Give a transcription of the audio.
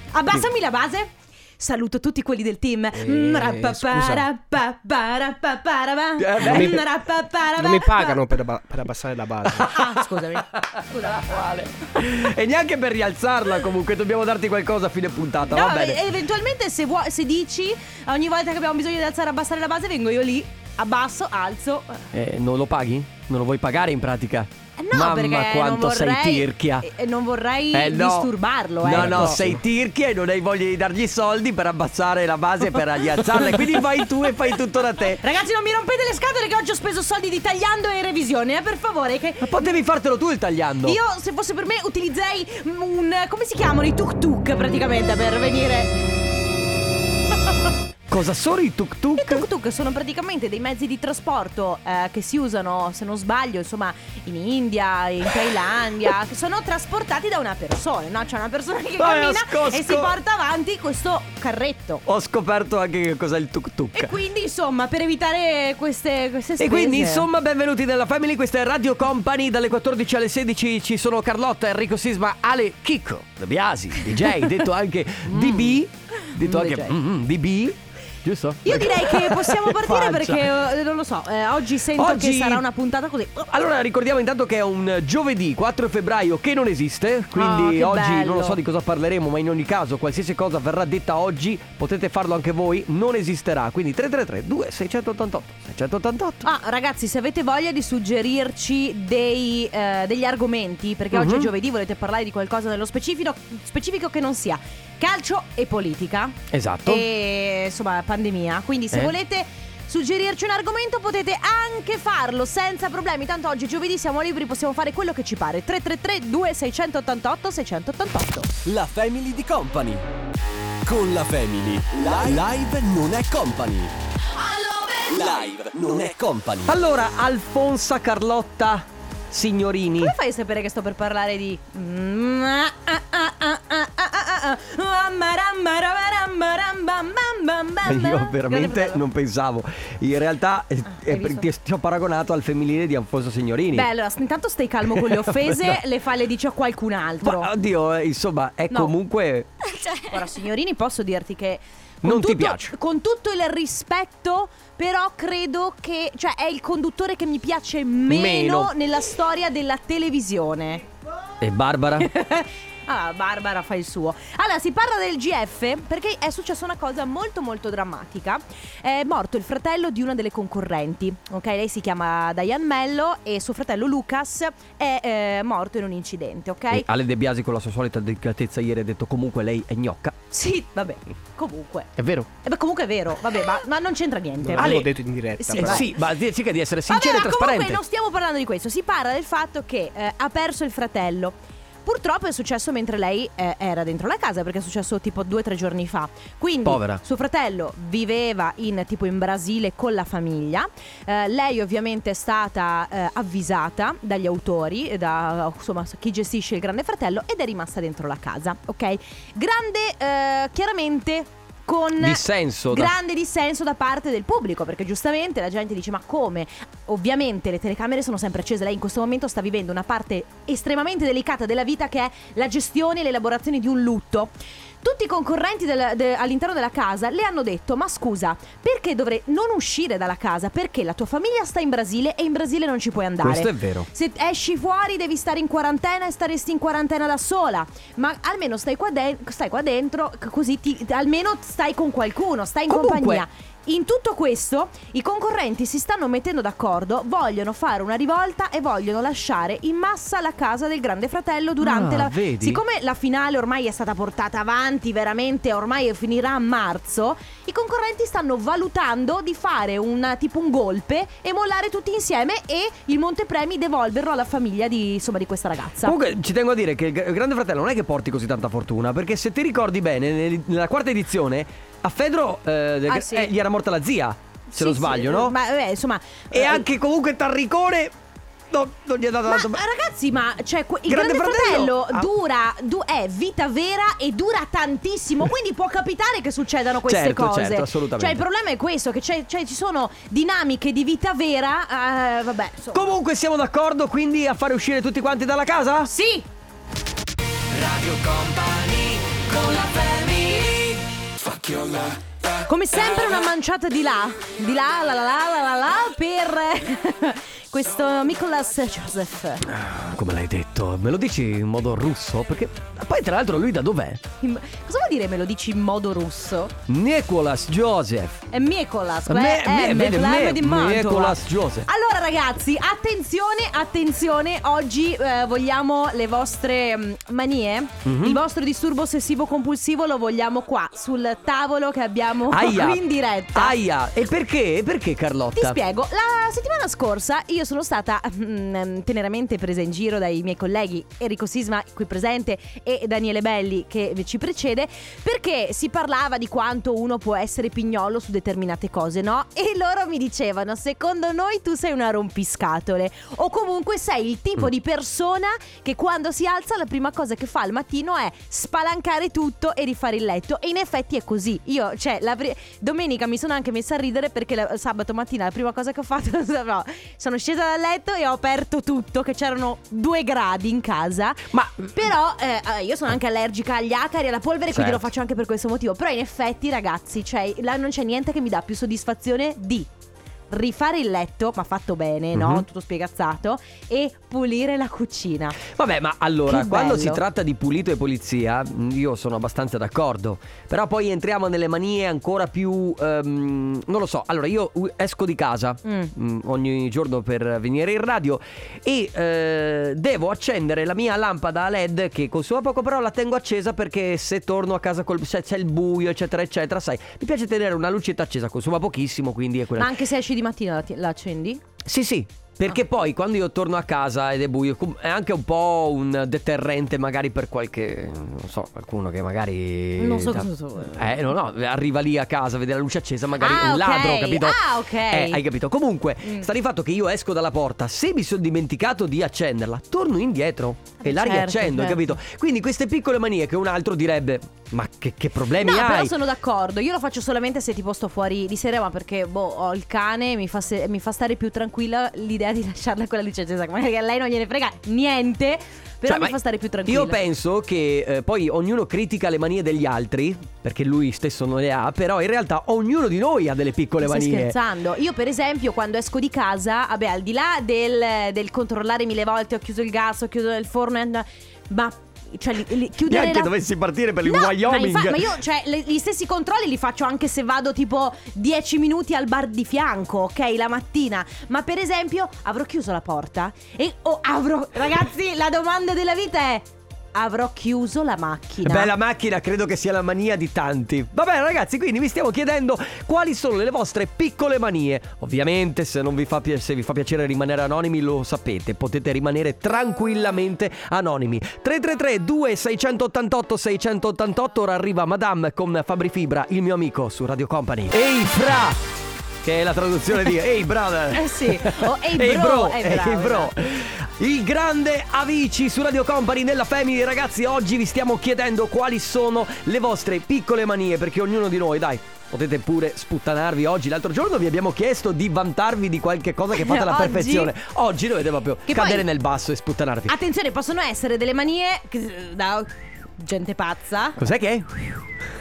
Abbassami la base. Saluto tutti quelli del team. Eh, Mm, rappa, scusa. para, pa, para, pa, para, va. Eh, Non mi, Mm, rappa, para, non mi pa, pa. pagano per, abba- per abbassare la base. Ah, scusami. Scusa. e neanche per rialzarla comunque dobbiamo darti qualcosa a fine puntata, No, va bene. e- eventualmente se, vuoi- se dici ogni volta che abbiamo bisogno di alzare e abbassare la base vengo io lì, abbasso, alzo. Eh, non lo paghi? Non lo vuoi pagare in pratica? Eh, No, Mamma perché non quanto sei vorrei- tirchia. E e non vorrei Eh, no. disturbarlo. No, ecco. no, sei tirchia e non hai voglia di dargli i soldi per abbassare la base e per rialzarla. E Quindi vai tu e fai tutto da te. Ragazzi, non mi rompete le scatole che oggi ho speso soldi di tagliando e revisione, eh, per favore. Che Ma potevi fartelo tu il tagliando. io, se fosse per me, utilizzerei mm, un. come si chiamano? I tuk tuk praticamente per venire. Cosa sono i tuk I tuk? tuk tuk sono praticamente dei mezzi di trasporto eh, che si usano, se non sbaglio, insomma, in India, in Thailandia. che sono trasportati da una persona, no? C'è una persona che Vai, cammina ascosco. e si porta avanti questo carretto. Ho scoperto anche che cos'è il tuk tuk. E quindi, insomma, per evitare queste, queste spese E quindi insomma benvenuti nella Family, questa è Radio Company, dalle 14 alle 16 ci sono Carlotta, Enrico Sisma, Ale, Chicco, De Biasi, DJ, detto anche DB, detto Mm, anche DJ. mm, DB, giusto? Ecco. Io direi che possiamo partire Faccia. perché eh, non lo so, eh, oggi sento che Oggi- sarà una puntata così. Oh, Allora ricordiamo intanto che è un giovedì 4 febbraio che non esiste, Ah, quindi che oggi bello. non lo so di cosa parleremo, ma in ogni caso qualsiasi cosa verrà detta oggi, potete farlo anche voi, non esisterà. Quindi 333 2688 688. Ah, ragazzi, se avete voglia di suggerirci dei, eh, degli argomenti, perché oggi è Mhm. giovedì, volete parlare di qualcosa nello specifico, specifico che non sia calcio e politica Esatto. e insomma pandemia. Quindi se Eh. volete suggerirci un argomento potete anche farlo senza problemi. Tanto oggi è giovedì siamo liberi, possiamo fare quello che ci pare. 333 2688 688. La Family di Company. Con la Family. Live, non è company. Live non è company. Allora Alfonsa Carlotta Signorini. Come fai a sapere che sto per parlare di. Mm, ah, ah, ah, ah, ah, ah, ah, ah, ah, maramba, rabaramba, ramba, bam, bam, bam, bam. Io Grande veramente fratello. non pensavo. In realtà eh, eh, Ah, hai visto? ti ti ho paragonato al femminile di Alfonso Signorini. Beh, allora, intanto stai calmo con le offese, le fa le dici a qualcun altro. Ma oddio, eh, insomma, è No. comunque Ora, signorini, posso dirti che. con Non ti tutto- piace. Con tutto il rispetto, però credo che. Cioè, è il conduttore che mi piace meno, Meno. nella storia della televisione. e eh, Barbara Ah, Barbara fa il suo. Allora, si parla del GF perché è successa una cosa molto molto drammatica. È morto il fratello di una delle concorrenti. Ok, lei si chiama Diane Mello e suo fratello Lucas è eh, morto in un incidente, ok? E Ale De Biasi con la sua solita delicatezza ieri ha detto comunque lei è gnocca. Sì, vabbè, comunque. È vero? Eh, beh, comunque è vero, vabbè, ma, ma non c'entra niente. Non Ale- l'avevo detto in diretta. Sì, Eh, però. vai. sì, ma di- cerca di essere Vabbè, sincero e ma trasparente. comunque non stiamo parlando di questo, si parla del fatto che eh, ha perso il fratello. Purtroppo è successo mentre lei eh, era dentro la casa, perché è successo tipo due o tre giorni fa. Quindi Povera. suo fratello viveva in, tipo in Brasile con la famiglia. Eh, lei ovviamente è stata eh, avvisata dagli autori, e da insomma, chi gestisce il grande fratello, ed è rimasta dentro la casa, ok? Grande, eh, chiaramente, con Dissenso da- grande dissenso da parte del pubblico perché giustamente la gente dice ma come ovviamente le telecamere sono sempre accese lei in questo momento sta vivendo una parte estremamente delicata della vita che è la gestione e l'elaborazione di un lutto tutti i concorrenti del- de- all'interno della casa le hanno detto ma scusa perché dovrei non uscire dalla casa perché la tua famiglia sta in Brasile e in Brasile non ci puoi andare Questo è vero. se esci fuori devi stare in quarantena e staresti in quarantena da sola. Ma almeno stai qua, de- stai qua dentro, c- così ti- almeno stai con qualcuno, stai in Comunque, compagnia. In tutto questo, i concorrenti si stanno mettendo d'accordo, vogliono fare una rivolta e vogliono lasciare in massa la casa del Grande Fratello durante Ah, la vedi? Siccome la finale ormai è stata portata avanti veramente, ormai finirà a marzo, i concorrenti stanno valutando di fare un tipo un golpe e mollare tutti insieme e il montepremi devolverlo alla famiglia di, insomma, di questa ragazza. Comunque ci tengo a dire che il Gr- Grande Fratello non è che porti così tanta fortuna, perché se ti ricordi bene, nel- nella quarta edizione a Fedro eh, del Ah, Gra- sì. eh, gli era morta la zia, se Sì, non sì, sbaglio, no? Ma vabbè, insomma E eh, anche comunque Tarricone no, non gli è dato Ma eh. tanto... ragazzi, ma cioè, que- il Grande Grande, Fratello Ah. Fratello, ha- dura, du- è vita vera e dura tantissimo, quindi può capitare che succedano queste Certo, cose. certo, assolutamente. Cioè, il problema è questo, che c'è- cioè, ci sono dinamiche di vita vera, eh, vabbè, insomma. Comunque siamo d'accordo quindi a fare uscire tutti quanti dalla casa? sì! Come sempre una manciata di là, di là, la la la la la, la per questo Nicholas Joseph. Come l'hai detto, me lo dici in modo russo? Perché poi tra l'altro lui da dov'è? In- Cosa vuol dire me lo dici in modo russo? Nicholas Joseph. È Nicolas, Me- me- è vede, me- eh, di Mantova. Nicolas Joseph. Allora ragazzi, attenzione, attenzione, oggi eh, vogliamo le vostre mm, manie, Mhm. il vostro disturbo ossessivo compulsivo lo vogliamo qua sul tavolo che abbiamo Aia. qui in diretta. Aia. E perché? E Perché Ti Carlotta? spiego, la settimana scorsa io sono stata mm, teneramente presa in giro dai miei colleghi Enrico Sisma qui presente e Daniele Belli che ci precede perché si parlava di quanto uno può essere pignolo su determinate cose, no? E loro mi dicevano, secondo noi tu sei una rompiscatole o comunque sei il tipo di persona che quando si alza la prima cosa che fa al mattino è spalancare tutto e rifare il letto e in effetti è così. Io, cioè, la pri- domenica mi sono anche messa a ridere perché la- sabato mattina la prima cosa che ho fatto no, sono scesa dal letto e ho aperto tutto che c'erano due gradi in casa. Ma Però eh, eh, io sono anche allergica agli acari e alla polvere, quindi Certo. lo faccio anche per questo motivo. Però in effetti, ragazzi, cioè, là non c'è niente che mi dà più soddisfazione di rifare il letto, ma fatto bene, no? Mhm. Tutto spiegazzato, e pulire la cucina. Vabbè, ma allora, Che quando bello. si tratta di pulito e polizia, mh, io sono abbastanza d'accordo. Però poi entriamo nelle manie ancora più. ehm, non lo so. Allora, io u- esco di casa Mm. mh, ogni giorno per venire in radio e eh, devo accendere la mia lampada a LED che consuma poco, però la tengo accesa perché se torno a casa col, se c'è il buio, eccetera, eccetera, sai, mi piace tenere una lucetta accesa, consuma pochissimo, quindi è quella. Ma anche se esci di mattina la, ti- la accendi? Sì, sì. Ah. Perché poi quando io torno a casa ed è buio, com- è anche un po' un deterrente magari per qualche. Non so, qualcuno che magari. Non so da- cosa vuole. Eh, no, no, arriva lì a casa, vede la luce accesa, magari Ah, è un ok. ladro, capito? Ah, ok. Eh, hai capito? Comunque, Mm. sta di fatto che io esco dalla porta, se mi sono dimenticato di accenderla, torno indietro Vabbè, e la certo, riaccendo, hai certo. capito? Quindi queste piccole manie che un altro direbbe, ma che, che problemi no, Eh, hai? però sono d'accordo. Io lo faccio solamente se tipo sto fuori di sera, ma perché boh, ho il cane, mi fa, se- mi fa stare più tranquilla l'idea di lasciarla quella luce accesa. che Magari a lei non gliene frega niente, però Cioè, mi ma fa stare più tranquilla. Io penso che eh, poi ognuno critica le manie degli altri, perché lui stesso non le ha, però in realtà ognuno di noi ha delle piccole Stai manie. scherzando? Io, per esempio, quando esco di casa, vabbè, al di là del, del controllare mille volte, ho chiuso il gas, ho chiuso il forno, e- ma cioè, li- li- chiudere Neanche la- dovessi partire per il No, Wyoming. Ma, infa- ma io, cioè, le- gli stessi controlli li faccio anche se vado tipo 10 minuti al bar di fianco, ok? La mattina. Ma per esempio, avrò chiuso la porta e o avrò. Ragazzi, la domanda della vita è: avrò chiuso la macchina? Beh, la macchina credo che sia la mania di tanti. Vabbè, ragazzi, quindi vi stiamo chiedendo quali sono le vostre piccole manie. Ovviamente, se, non vi, fa pi- se vi fa piacere rimanere anonimi, lo sapete, potete rimanere tranquillamente anonimi. 333-2688-688, ora arriva Madame con Fabri Fibra, il mio amico su Radio Company. Ehi, fra! Che è la traduzione di Ehi, brother! Eh sì, o Ehi, Ehi, bro, bro! eh, Ehi, bravo, bro! Il grande Avici su Radio Company nella Family, ragazzi, oggi vi stiamo chiedendo quali sono le vostre piccole manie, perché ognuno di noi, dai, potete pure sputtanarvi oggi. L'altro giorno vi abbiamo chiesto di vantarvi di qualche cosa che fate alla Oggi? perfezione. Oggi dovete proprio Che poi- cadere nel basso e sputtanarvi. Attenzione, possono essere delle manie che- da gente pazza. Cos'è che è?